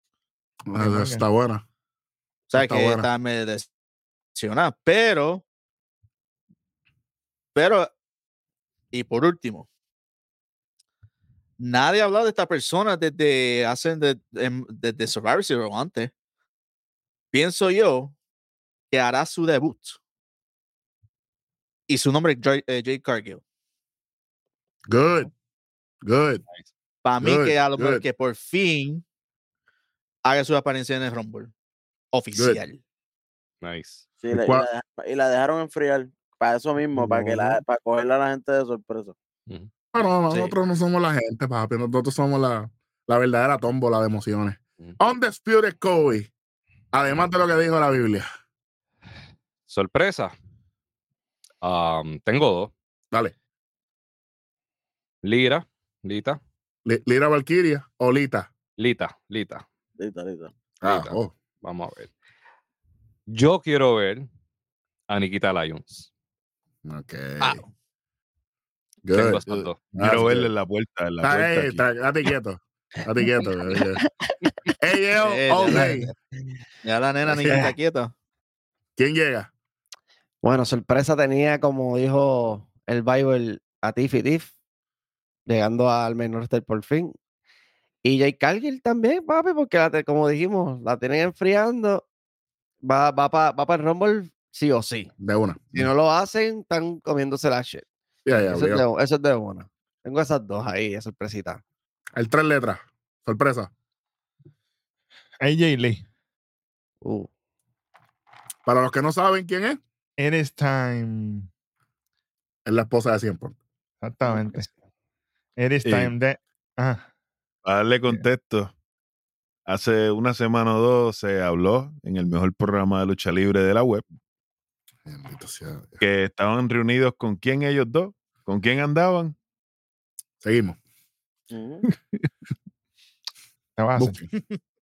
Ah, esa Está buena. O sea, Está que buena. está medio decepcionada. Pero, pero, y por último, nadie ha hablado de esta persona desde, hace, de- em- desde Survivor Series o antes. Pienso yo que hará su debut. Y su nombre es Jay, eh, Jay Cargill. Good. Good. Para mí Good, que a lo mejor good. que por fin haga su apariencia en el Rumble. Oficial. nice. Sí, la- y, cuál- la, deja- y la dejaron enfriar para eso mismo para que la para cogerla a la gente de sorpresa Pero Sí. nosotros no somos la gente, papi. Nosotros somos la, la verdadera tómbola de emociones. Mm. Undisputed Kobe. Además de lo que dijo la Biblia. Sorpresa. Am, tengo dos. Dale. Lira, Lita, Li- Lira Valkyria o Lita. Lita, Lita. Listo, listo. Ah, Lita. oh. Vamos a ver. Yo quiero ver a Nikita Lyons. Ok. Ah, Tengo Eh, Good. esas dos. That's Quiero verle good. en la puerta. En la Está, puerta eh, aquí. está, date quieto. Date quieto. bebé. Eh, AL ya all la- day. Ya la nena ni está quieta. ¿Quién llega? Bueno, sorpresa tenía, como dijo el Bible, a Tiff y Tiff, llegando al menor roster por fin. Y Jay Cargill también, papi, porque la te- como dijimos, la tienen enfriando. Va, va para va pa el Rumble sí o sí. De una. Si no lo hacen, están comiéndose la shit. Ya, ya, Eso es, obligado. de, eso es de una. Tengo esas dos ahí, de sorpresita. El tres letras. Sorpresa. AJ Lee. Uh, Para los que no saben quién es, It is time. es la esposa de Siempre. Exactamente. It is Sí. time de. Ajá. Para darle contexto, hace una semana o dos se habló en el mejor programa de lucha libre de la web Bendito sea. Dios. que estaban reunidos con quién ellos dos, con quién andaban. Seguimos. Ujú. Te vas a hacer. Busquen.